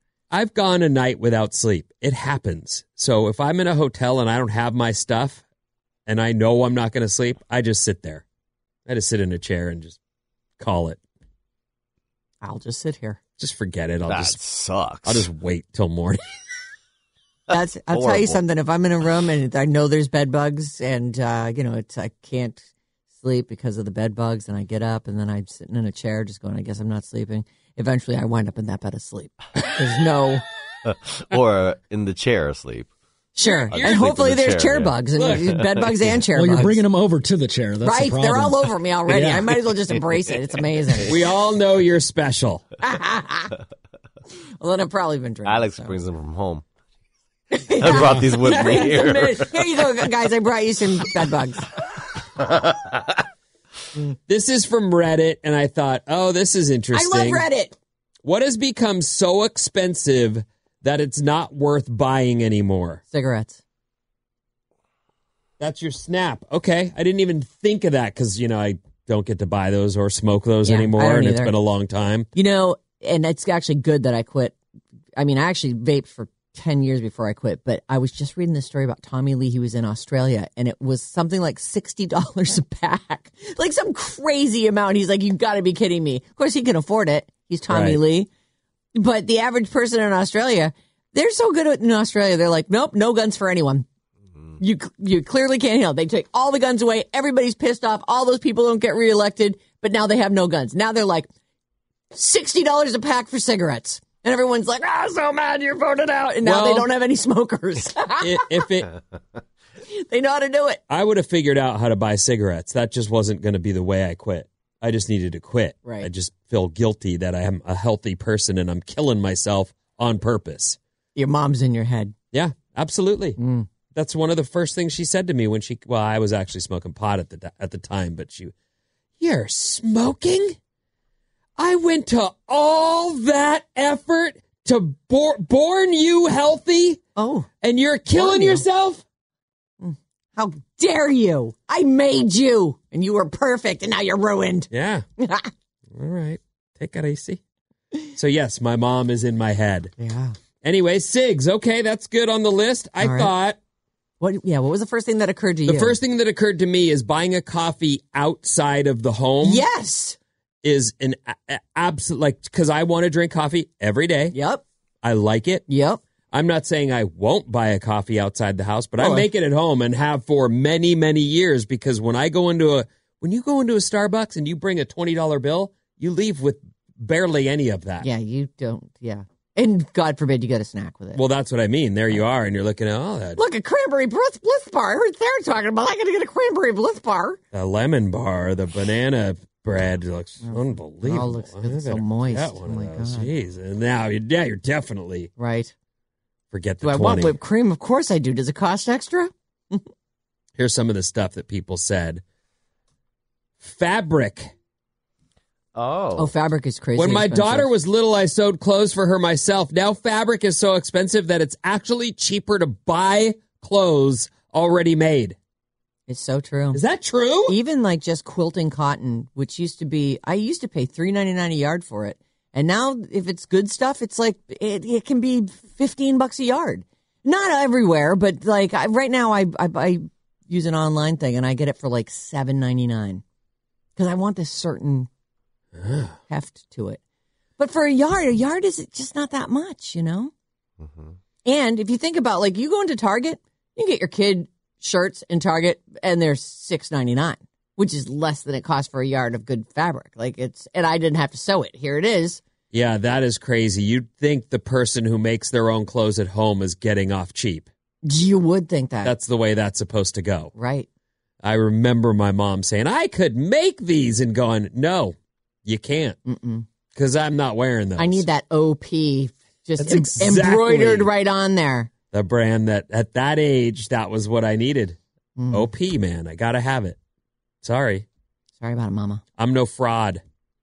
I've gone a night without sleep. It happens. So if I'm in a hotel and I don't have my stuff, and I know I'm not going to sleep, I just sit there. I just sit in a chair and just call it. I'll just sit here. Just forget it. I'll that just sucks. I'll just wait till morning. That's. I'll tell you Horrible. something. If I'm in a room and I know there's bed bugs, and uh, you know, it's I can't sleep because of the bed bugs, and I get up, and then I'm sitting in a chair, just going, I guess I'm not sleeping. Eventually, I wind up in that bed asleep. There's no or in the chair asleep. Sure. I'll and sleep in hopefully the there's chair, chair yeah. bugs and Look. bed bugs and chair well, bugs. you're bringing them over to the chair. That's right? The problem. They're all over me already. Yeah. I might as well just embrace it. It's amazing. We all know you're special. well, then I've probably been drinking. Alex brings them from home. I brought these with me here. Here you go, guys. I brought you some bed bugs. this is from Reddit, and I thought, oh, this is I interesting. love Reddit. What has become so expensive that it's not worth buying anymore? Cigarettes. That's your snap. Okay. I didn't even think of that because, you know, I don't get to buy those or smoke those Yeah, I anymore, don't and it's either. been a long time. You know, and it's actually good that I quit. I mean, I actually vaped for 10 years before I quit, but I was just reading this story about Tommy Lee. He was in Australia and it was something like $60 a pack, like some crazy amount. He's like, you've got to be kidding me. Of course, he can afford it. He's Tommy Right. Lee. But the average person in Australia, they're so good at, in Australia. They're like, nope, no guns for anyone. You you clearly can't handle. it. They take all the guns away. Everybody's pissed off. All those people don't get reelected, but now they have no guns. Now they're like sixty dollars a pack for cigarettes, and everyone's like, "Ah, so mad you're voted out." And Well- now they don't have any smokers. I- if it, they know how to do it. I would have figured out how to buy cigarettes. That just wasn't going to be the way I quit. I just needed to quit. Right. I just feel guilty that I am a healthy person and I'm killing myself on purpose. Your mom's in your head. Yeah, absolutely. That's one of the first things she said to me when she. Well, I was actually smoking pot at the ti- at the time, but she. You're smoking. I went to all that effort to bor- born you healthy. Oh, and you're killing Born you. yourself. How dare you? I made you, and you were perfect, and now you're ruined. Yeah. All right. Take it easy. So yes, my mom is in my head. Yeah. Anyway, SIGs. Okay, that's good on the list. I All right. thought What? Yeah. What was the first thing that occurred to the you? first thing that occurred to me is buying a coffee outside of the home. Yes. Is an a- a- absolute like because I want to drink coffee every day. Yep. I like it. Yep. I'm not saying I won't buy a coffee outside the house, but I Oh, I- make it at home and have for many, many years because when I go into a when you go into a Starbucks and you bring a twenty dollar bill, you leave with barely any of that. Yeah. You don't. Yeah. And God forbid you get a snack with it. Well, that's what I mean. There you are, and you're looking at all that Look, a cranberry bliss, bliss bar. I heard Sarah talking about. I got to get a cranberry bliss bar. the lemon bar, the banana bread. It looks unbelievable. Oh, all looks I good. It's so better moist. Get one Oh, my of those. God. Jeez. And now, you're, yeah, you're definitely right. Forget the Do I want twenty. whipped cream? Of course I do. Does it cost extra? Here's some of the stuff that people said. Fabric. Oh. Oh, fabric is crazy. When my expensive. daughter was little, I sewed clothes for her myself. Now fabric is so expensive that it's actually cheaper to buy clothes already made. It's so true. Is that true? Even like just quilting cotton, which used to be, I used to pay three ninety nine a yard for it, and now if it's good stuff, it's like it, it can be fifteen bucks a yard. Not everywhere, but like I, right now, I, I I use an online thing and I get it for like seven ninety nine because I want this certain heft to it. But for a yard, a yard is just not that much, you know. And if you think about like you go into Target, you can get your kid shirts in Target and they're six ninety nine, which is less than it costs for a yard of good fabric. Like it's and I didn't have to sew it. Here it is. Yeah, that is crazy. You'd think the person who makes their own clothes at home is getting off cheap. You would think that. That's the way that's supposed to go. right. I remember my mom saying, I could make these and going, no, you can't Mm-mm. because I'm not wearing those. I need that OP just That's em- exactly- embroidered right on there. the brand that at that age, that was what I needed. Mm. OP, man. I got to have it. Sorry. Sorry about it, Mama. I'm no fraud.